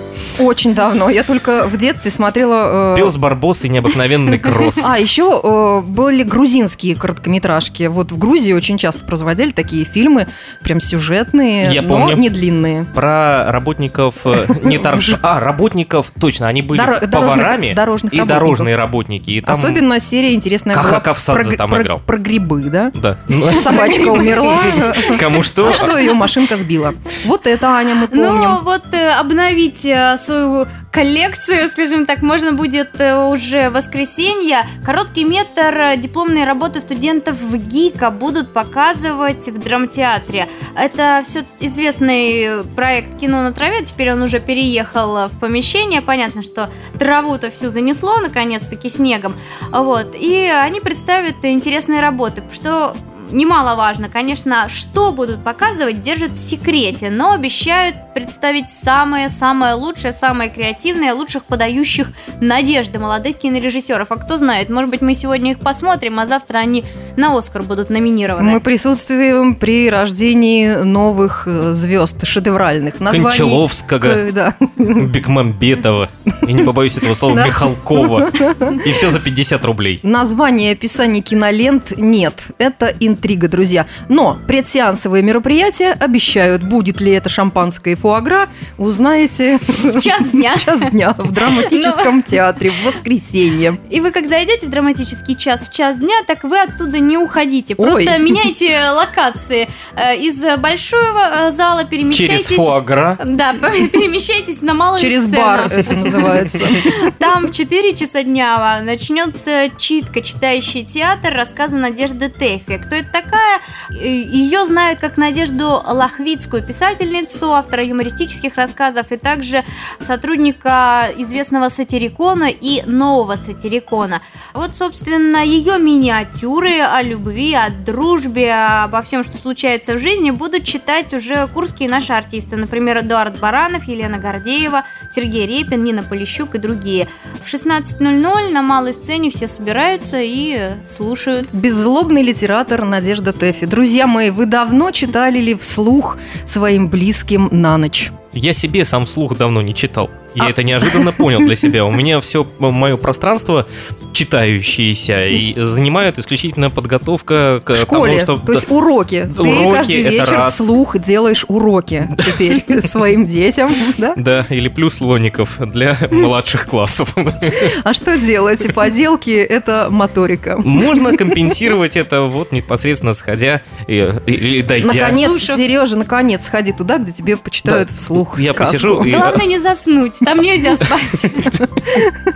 Очень давно. Я только в детстве смотрела... э, Пес Барбос и необыкновенный кросс. А, еще э, были грузинские короткометражки. Вот в Грузии очень часто производили такие фильмы, прям сюжетные, Я но помню. не длинные. Про работников, э, не торж, а работников, точно, они были Доро- дорожных- поварами дорожных и работников. дорожные работники. И там- Особенно серия интересная была Кахакавсадзе про, там про- играл. про грибы, да? Да. Ну, Собачка умерла, Кому что? а что ее машинка сбила. Вот это, Аня, мы Ну помним. вот э, обновить э, свою коллекцию, скажем так, можно будет э, уже в воскресенье. Короткий метр э, дипломные работы студентов в ГИКа будут показывать в драмтеатре. Это все известный проект «Кино на траве», теперь он уже переехал э, в помещение. Понятно, что траву-то всю занесло, наконец-таки, снегом. Вот. И они представят интересные работы, что немаловажно, конечно, что будут показывать, держат в секрете, но обещают представить самое-самое лучшее, самое креативное, лучших подающих надежды молодых кинорежиссеров. А кто знает, может быть, мы сегодня их посмотрим, а завтра они на Оскар будут номинированы. Мы присутствуем при рождении новых э, звезд, шедевральных. Названий... Кончаловского, Э, Да. Бекмамбетова, я не побоюсь этого слова, Да. Михалкова. И все за 50 рублей. Названий и описаний кинолент нет. Это интрига, друзья. Но предсеансовые мероприятия обещают. Будет ли это шампанское и фуагра, узнаете В час дня. Ну, в час дня в драматическом театре в воскресенье. И вы как зайдете в драматический час в час дня, так вы оттуда не уходите. Просто Ой. меняйте локации. Э, Из большого э, зала перемещайтесь... Через фуагра. Да, перемещайтесь на малую Через сцену. бар это называется. Там в 4 часа дня начнется читка «Читающий театр» рассказа Надежды Тэфи. Кто это такая? Э, Ее знают как Надежду Лохвицкую, писательницу, автора юмористических рассказов и также сотрудника известного сатирикона и нового сатирикона. Вот, собственно, ее миниатюры о любви, о дружбе, обо всем, что случается в жизни, будут читать уже курские наши артисты. Например, Эдуард Баранов, Елена Гордеева, Сергей Репин, Нина Полищук и другие. В 16.00 на малой сцене все собираются и э, слушают. Беззлобный литератор Надежда Тэфи. Друзья мои, вы давно читали ли вслух своим близким на ночь? Я себе сам вслух давно не читал. Я А. это неожиданно понял для себя. У меня все мое пространство читающееся и занимает исключительно подготовка к В школе, тому, то что есть уроки. Ты Уроки каждый это вечер раз. вслух делаешь уроки теперь своим детям, да? Да, или плюс слоников для младших классов. А что делать? Поделки – это моторика. Можно компенсировать это вот непосредственно сходя э, или дойдя. Наконец, Слушай. Сережа, наконец, сходи туда, где тебе почитают вслух Я сказку. посижу и- Главное не заснуть, там нельзя спать.